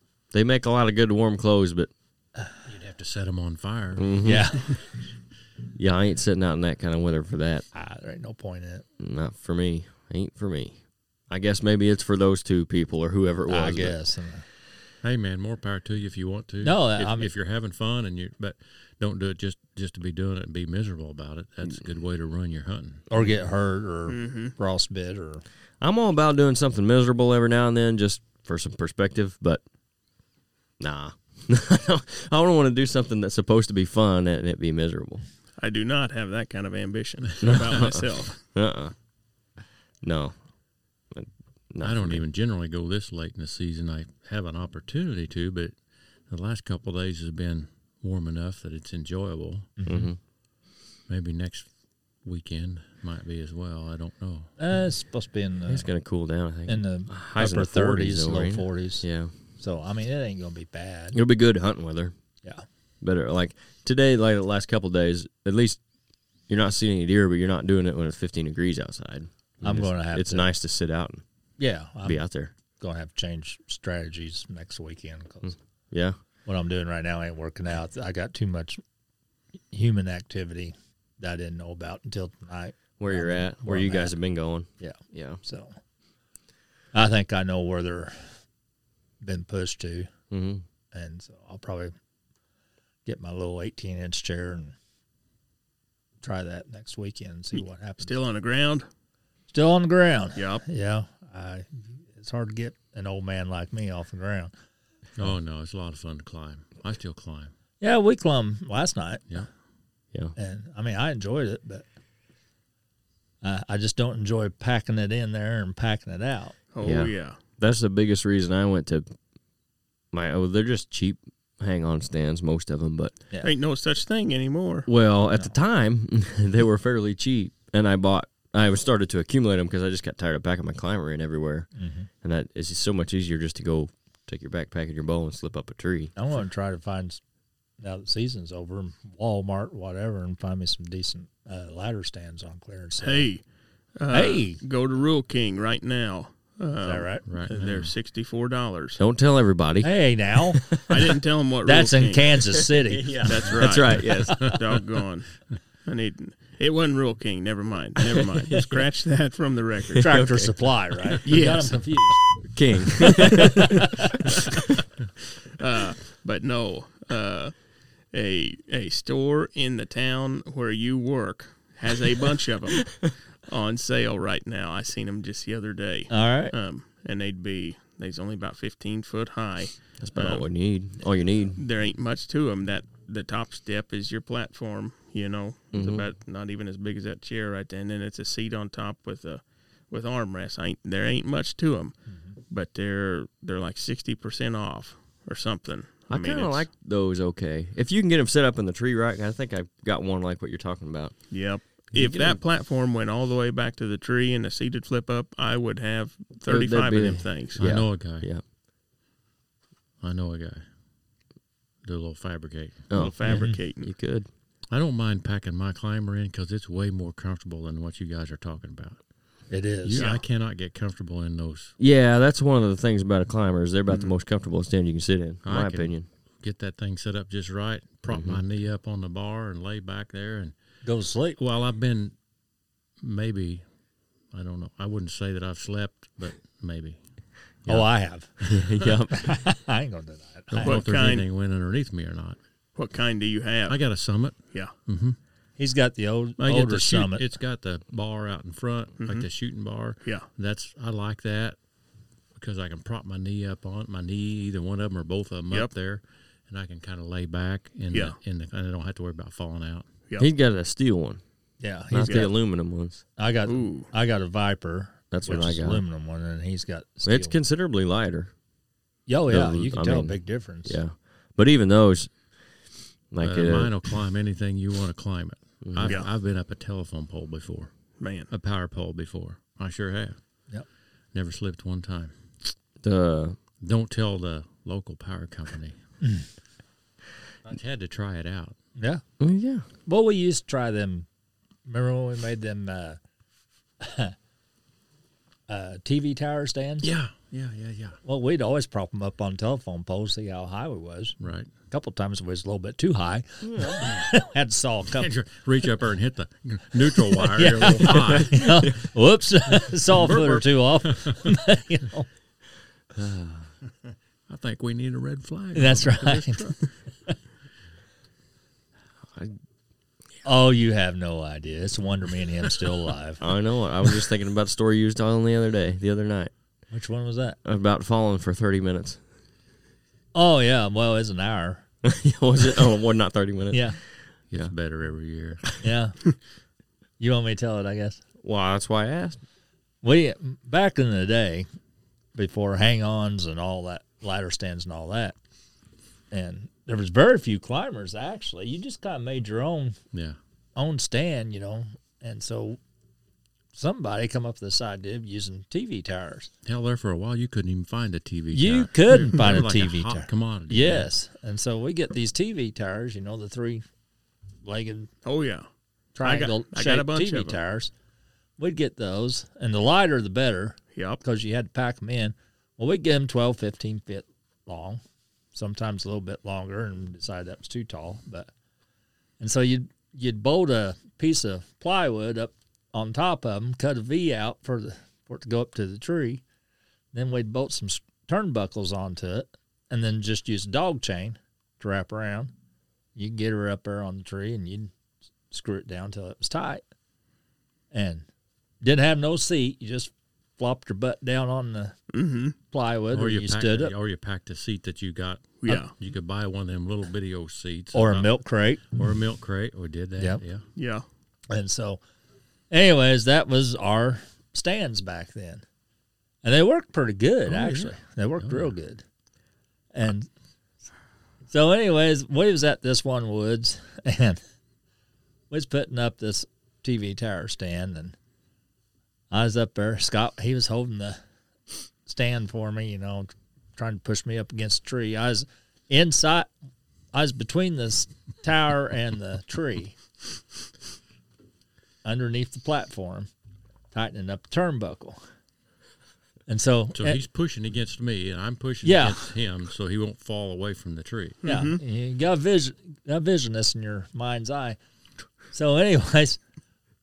They make a lot of good warm clothes, but You'd have to set them on fire. Mm-hmm. yeah, yeah, I ain't sitting out in that kind of weather for that. ah, there ain't no point in it. Not for me. Ain't for me. I guess maybe it's for those two people or whoever it was. I but- guess. And Hey man, more power to you if you want to. No, if, I mean- if you're having fun and you, but don't do it just just to be doing it and be miserable about it. That's a good way to ruin your hunting. or get hurt or frostbite or I'm all about doing something miserable every now and then just for some perspective, but nah. I don't, I don't want to do something that's supposed to be fun and it be miserable. I do not have that kind of ambition about myself. Uh uh No. Not I don't even generally go this late in the season. I have an opportunity to, but the last couple of days has been warm enough that it's enjoyable. Mm-hmm. Mhm. Maybe next weekend might be as well. I don't know. uh, it's supposed to be in It's the going to cool down, I think. in the Highs in upper the 40s thirties, though, low ain't it? forties. yeah. So I mean, it ain't gonna be bad. It'll be good hunting weather. Yeah. better. Like today, like the last couple of days, at least you're not seeing any deer, but you're not doing it when it's 15 degrees outside. I mean, I'm it's- gonna have It's to- nice to sit out and Yeah, I'm be out there. gonna have to change strategies next weekend 'cause Yeah, what I'm doing right now ain't working out. I got too much human activity that I didn't know about until tonight. where you're at, where where you I'm guys at. have been going. Yeah. Yeah. So I think I know where they're been pushed to, hmm and so I'll probably get my little 18 inch chair and try that next weekend and see what happens. Still on the ground. Still on the ground. Yup. Yeah, I, it's hard to get an old man like me off the ground. Oh no, it's a lot of fun to climb. I still climb. Yeah, we clumb last night, Yeah. Yeah. and I mean I enjoyed it, but I, I just don't enjoy packing it in there and packing it out. Oh Yeah. yeah. That's the biggest reason I went to my. Oh, they're just cheap hang on stands, most of them. But Yeah. Ain't no such thing anymore. well, at the time, they were fairly cheap, and I bought. I was started to accumulate them because I just got tired of packing my climber in everywhere, and that it's just so much easier just to go take your backpack and your bow and slip up a tree. I'm going to try to find s- now that season's over, Walmart, whatever, and find me some decent uh, ladder stands on clearance. sale. Hey, uh, Hey! go to Rule King right now. Uh, is that right? Mm. Right. now. They're sixty four dollars. Don't tell everybody. Hey, now I didn't tell them what. that's Rule in King. Kansas City. That's right. That's right. Yes. Doggone. I need. It wasn't Rule King. Never mind. Never mind. Scratch that from the record. Tractor Supply, right? You got Yes. them confused. King. But no, uh, a a store in the town where you work has a bunch of them on sale right now. I seen them just the other day, All right. um, and they'd be they's only about fifteen foot high. That's about all we need. All you need. There ain't much to them. That the top step is your platform. You know, it's Mm-hmm. about not even as big as that chair right there, and then it's a seat on top with a with armrests. I ain't there ain't much to them, but they're they're like sixty percent off or something. I, mean, kind of it's- like those. Okay, if you can get them set up in the tree right, I think I got one like what you're talking about. Yep. If that platform went all the way back to the tree and the seat would flip up, I would have There- there'd 35 be- of them things. Yeah. I know a guy. Yeah. I know a guy. Do a little fabricate. Little Oh, fabricating. you could. I don't mind packing my climber in because it's way more comfortable than what you guys are talking about. It is. You- I cannot get comfortable in those. Yeah, that's one of the things about a climber is they're about the most comfortable stand you can sit in, in I my can- opinion. Get that thing set up just right. Prop my knee up on the bar and lay back there. And Go to sleep. while I've been, maybe, I don't know. I wouldn't say that I've slept, but maybe. Oh, I have. yep. I ain't going to deny it. I don't I- know if What there's kind? anything went underneath me or not. What kind do you have? I got a summit. yeah. he's got the old I get older the shoot- summit. It's got the bar out in front, like the shooting bar. Yeah. That's I like that because I can prop my knee up on my knee, either one of them or both of them Yep. up there, and I can kind of lay back in Yeah. the in the and I don't have to worry about falling out. Yep. He's got a steel one, yeah, not he's the got. aluminum ones. I got. Ooh. I got a Viper. That's which what I is got. Aluminum one, and he's got. Steel. It's considerably lighter. Oh yeah, the- you can I tell mean, a big difference. Yeah, but even those, like Uh, uh, Mm-hmm. mine will climb anything you want to climb it. I've, Yeah. I've been up a telephone pole before, Man. a power pole before. I sure have. Yep. Never slipped one time. the Don't tell the local power company. Mm. I had to try it out. Yeah. well, Mm, yeah, Well, we used to try them. Remember when we made them uh, uh, TV tower stands? Yeah, yeah, yeah, yeah. Well, we'd always prop them up on telephone poles, see how high we was. Right. A couple times it was a little bit too high. Had to saw a couple. Can't you reach up there and hit the neutral wire. You're a little high. you know, whoops, saw a foot or two off. you know, I think we need a red flag. That's over to this right. truck. Oh, you have no idea. It's a wonder me and him still alive. I know. I was just thinking about the story you was telling the other day, the other night, Which one was that? about falling for 30 minutes. Oh yeah, well it's an hour. was it? Oh, well, not 30 minutes. Yeah, It's Yeah. better every year. yeah. you want me to tell it? I guess. Well, that's why I asked. We back in the day, before hang-ons and all that ladder stands and all that, and there was very few climbers actually. You just kind of made your own Yeah. own stand, you know, and so somebody come up with this idea of using TV tires. Hell, there for a while, you couldn't even find a TV. You tower. couldn't They find were a like TV hot tower. commodity. Yes, and so we get these TV tires, you know, the three-legged Oh yeah, triangle I got a shaped bunch TV of 'em. tires. We'd get those, and the lighter the better yep. because you had to pack them in. Well, we'd get them 12, 15 feet long, sometimes a little bit longer, and decide that was too tall. But and so you'd you'd bolt a piece of plywood up on top of them, cut a V out for the for it to go up to the tree. Then we'd bolt some s- turnbuckles onto it, and then just use a dog chain to wrap around. You'd get her up there on the tree, and you'd s- screw it down till it was tight. And didn't have no seat. You just flopped your butt down on the Mm-hmm. plywood, Or and you, you, packed, stood up, or you packed a seat that you got. Yeah. You could buy one of them little video seats. or a about- milk crate. Or a milk crate. We did that. Yep. Yeah. Yeah. And so, anyways, that was our stands back then. And they worked pretty good, Oh, yeah. actually. They worked Oh, real good. And so, anyways, we was at this one woods and we was putting up this TV tower stand. And I was up there. Scott, he was holding the stand for me, you know, trying to push me up against a tree. I was inside, I was between this tower and the tree underneath the platform, tightening up the turnbuckle. And so, eh, So and- he's pushing against me, and I'm pushing Yeah. against him, so he won't fall away from the tree. yeah, you got vision, got vision this in your mind's eye. So, anyways,